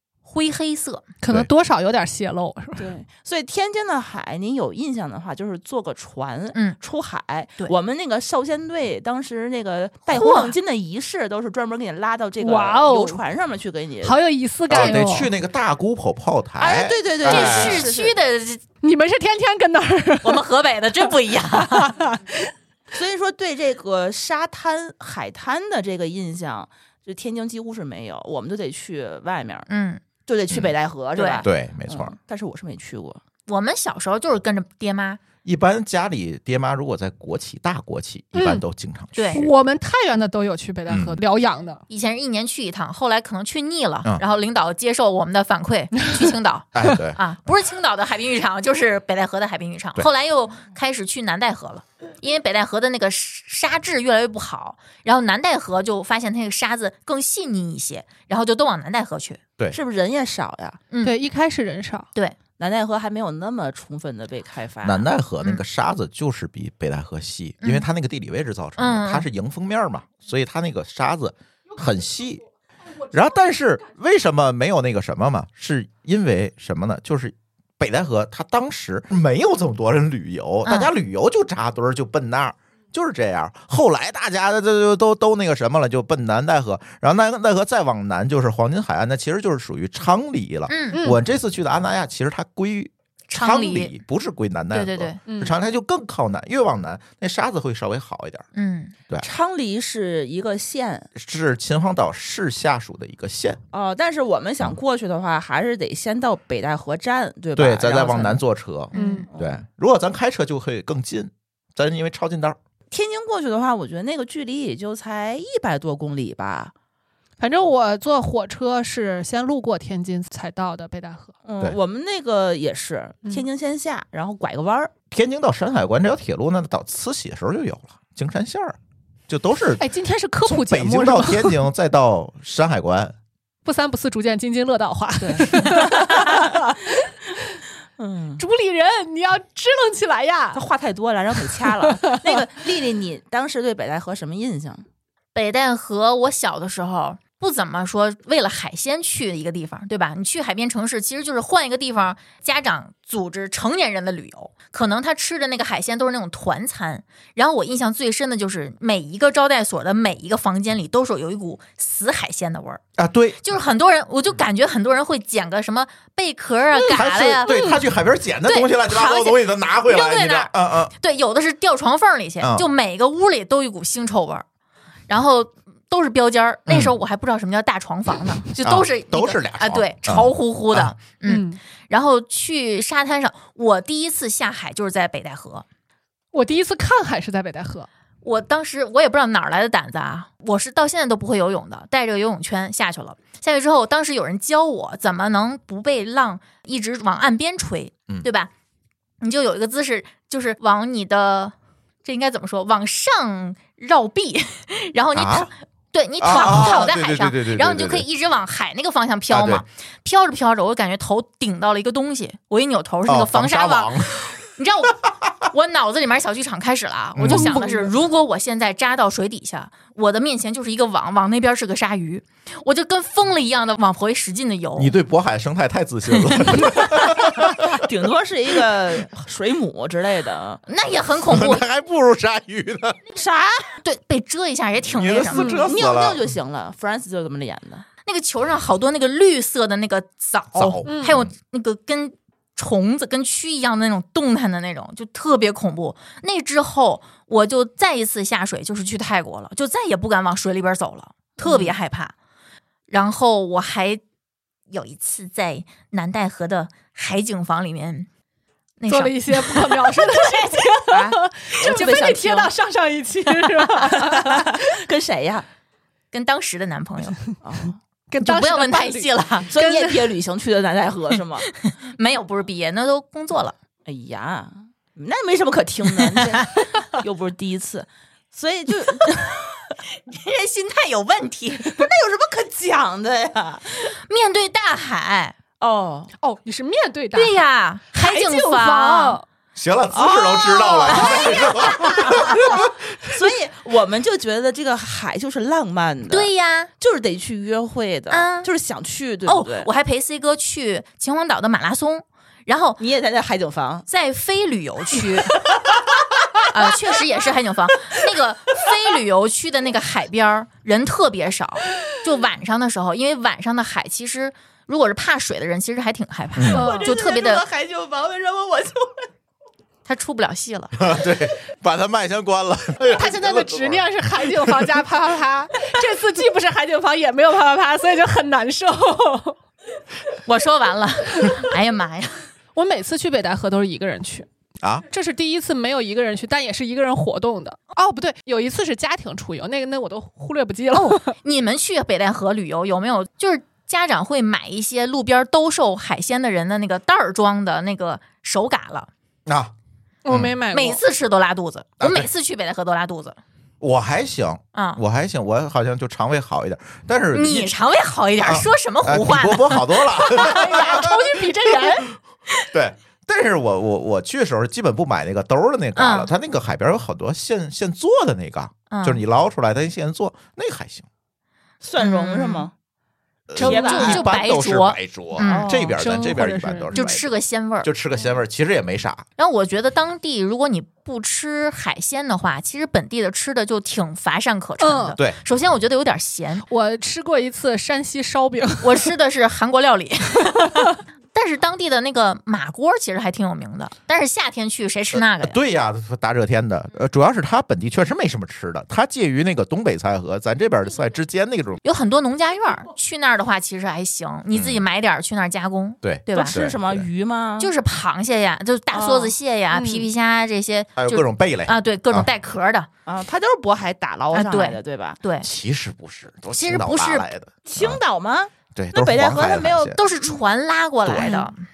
灰黑色。可能对多少有点泄露，是吧？对。所以天津的海，您有印象的话，就是坐个船，嗯，出海对。我们那个少先队当时那个戴红嚯领巾的仪式，都是专门给你拉到这个哇哦游船上面去给你。好有仪式啊，感得哟！去那个大沽口炮哎台，，对对对，哎这哎是市区，的，你们是天天跟那儿，我们河北的真不一样。是所以说对这个沙滩、海滩的这个印象，就天津几乎是没有，我们就得去外面儿， 嗯，就得去北戴河，是对吧？嗯对，没错。嗯但是我是没去过，我们小时候就是跟着爹妈，一般家里爹妈如果在国企大国企，一般嗯都经常去。对 我们太原的都有去北戴河疗养的，以前是一年去一趟，后来可能去腻了，嗯然后领导接受我们的反 馈，去青岛哎，对，啊，不是青岛的海滨浴场，就是北戴河的海滨浴场。对后来又开始去南戴河了，因为北戴河的那个沙质越来越不好，然后南戴河就发现那个沙子更细腻一些，然后就都往南戴河去。是不是人也少呀？嗯对，一开始人少，南戴河还没有那么充分的被开发。南戴河那个沙子就是比北戴河细，因为它那个地理位置造成嗯的，它是迎风面嘛，所以它那个沙子很细。然后，但是为什么没有那个什么嘛？是因为什么呢？就是北戴河，它当时没有这么多人旅游，嗯大家旅游就扎堆儿就奔那儿，就是这样。后来大家都都都都那个什么了，就奔南戴河，然后南戴河再往南就是黄金海岸，那其实就是属于昌黎了。嗯，嗯我这次去的安那亚，其实它归昌黎黎，不是归南戴河。对对对，嗯，长滩就更靠南，越往南那沙子会稍微好一点儿。嗯昌黎是一个县是秦皇岛市下属的一个县，哦、但是我们想过去的话，还是得先到北戴河站，对吧？嗯对，咱然再后哦往才南坐车。嗯能。对，如果咱开车就会更近，咱因为抄近道儿。天津过去的话，我觉得那个距离也就才一百多公里吧。反正我坐火车是先路过天津才到的北戴河，对嗯，我们那个也是嗯天津先下，然后拐个弯儿。 天津到山海关这条铁路呢，到慈禧的时候就有了，京山线儿，就都是哎，今天是科普从节北目京是到吧？天津，再到山海 关。不三不四，逐渐津津乐道话。 嗯，主理人，你要支棱起来呀他！话太多了，让给掐了。那个丽丽，你当时对北戴河什么印象？ 北戴河，我小的时候不怎么说为了海鲜去的一个地方，对吧？你去海边城市，其实就是换一个地方，家长组织成年人的旅游，可能他吃的那个海鲜都是那种团餐。然后我印象最深的就是每一个招待所的每一个房间里都是有一股死海鲜的味儿，啊，对，就是很多人，我就感觉很多人会捡个什么贝壳啊、嗯还蛤蜊呀、是对他去海边捡的对东西乱七八糟螃的蟹东西，他拿回扔在来，你这那儿嗯嗯，对，有的是掉床缝里去，嗯就每个屋里都有一股腥臭味儿，然后都是标间儿。那时候我还不知道什么叫大床房呢，就都是、嗯啊都是俩啊，床对嗯，潮乎乎的。啊嗯，然后去沙滩上，我第一次下海就是在北戴河。我第一次看海是在北戴河，我当时我也不知道哪儿来的胆子啊，我是到现在都不会游泳的，带着游泳圈下去了。下去之后，当时有人教我怎么能不被浪一直往岸边吹，嗯对吧？你就有一个姿势，就是往你的这应该怎么说，往上绕臂，然后你躺，啊对你啊躺、啊躺在对海对上对对对，然后你就对可以对一直往海那个方向飘嘛。啊飘着飘着，我感觉头顶到了一个东西，我一扭头是那哦个防沙网，你知道我，我 脑子里面小剧场开始了啊！我就想的是，嗯如果我现在扎到水底下，我的面前就是一个网，网那边是个鲨鱼，我就跟疯了一样的往回使劲的游。 你对渤海生态太自信了。 顶多是一个水母之类的。那也很 恐怖，那还不如鲨鱼呢。啥？对，被蛰一下也挺你那的什四么。折死尿尿了，就行了。France 就这么演的。那个球上好多那个绿色的那个藻，藻嗯还有那个跟虫子、跟蛆一样的那种动弹的那种，就特别恐怖。那之后，我就再一次下水，就是去泰国了，就再也不敢往水里边走了，嗯特别害怕。然后我还有一次在南戴河的海景房里面，那做啥了一些不可描述的事 情，啊、这我哎就特非别想得贴到上上一期是吧？听跟谁呀？跟当时的男 朋友，啊， 跟就当不时要的问伴太侣细了，所以你也毕业旅行去的南戴河是吗？没有，不是毕业，那都工作了。 哎呀，那没什么可听的，你这 又不是第一次，所以就 那人心态有问 题，有什么可讲的呀？面对大海，哦，哦，你是面对大对呀，海景景房。，行了，姿势都知道哦了。哎 所以我们就觉得这个海就是浪漫的，，对呀，就是得去约会的，嗯就是想去，对不哦对？，我还陪 C 哥去秦皇岛的马拉松，然后你也在那海景房，在非旅游 区，啊，确实也是海景房。那个非旅游区的那个海边儿人特别少，就晚上的时候，因为晚上的海其实如果是怕水的人，其实还挺害怕嗯的，就特别的海景房，为什么我就他出不了 戏了。对，把他麦先关了。他现在的执念是海景房加啪啪啪，这次既不是海景房，也没有啪啪啪，所以就很难受。 我说完了，哎呀妈呀， 我每次去北戴河都是一个人去，啊，这是第一次没有一个人去，但也是一个人活动的。哦，不对，有一次是家庭出游，那个那我都忽略不计了。你们去北戴河旅游有没有就是家长会买一些路边兜售海鲜的人的那个袋儿装的那个手嘎了？啊，我没买过，每次吃都拉肚子，啊我对每次去北戴河都拉肚子我还行，啊。我还行，我好像就肠胃好一点，但是你肠胃好一点，啊说什么呃胡比话波呢？波好多 了。哎呀，瞅你比这 人，对，但是我我我去的时候基本不买那个兜儿的那嘎了，嗯它那个海边有好多现现做的那嘎，嗯就是你捞出来它现做，那个还行。蒜嗯蓉是吗？呃铁板一就般都是白灼白灼，嗯这边咱生这边或者一般是都是就白吃嗯灼个鲜味儿。就吃个鲜味儿，其实也没啥。然后我觉得当地如果你不吃海鲜的话，其实本地的吃的就挺乏善可陈的。嗯对，首先我觉得有点咸，我吃过一次山西烧饼，我吃的是韩国料理。 但是当地的那个马锅其实还挺有名的，但是夏天去谁吃那个呃呀？对呀，大热天的，呃，主要是它本地确实没什么吃的，它介于那个东北菜和咱这边的菜之间那种。有很多农家院儿，去那儿的话其实还行，你自嗯己买点儿去那儿加工，对，对吧都？吃什么对对鱼吗？就是螃蟹呀，就是哦大梭子蟹呀、嗯皮皮虾这些，还有就各种贝类。啊，对，各啊种带壳儿的，啊，它就是渤海打捞啊上来的，对吧？对，其实不是，都其青实岛不拉是来的，青岛吗？对，那都是北戴黄河海它的没海有鲜都是船拉过来的。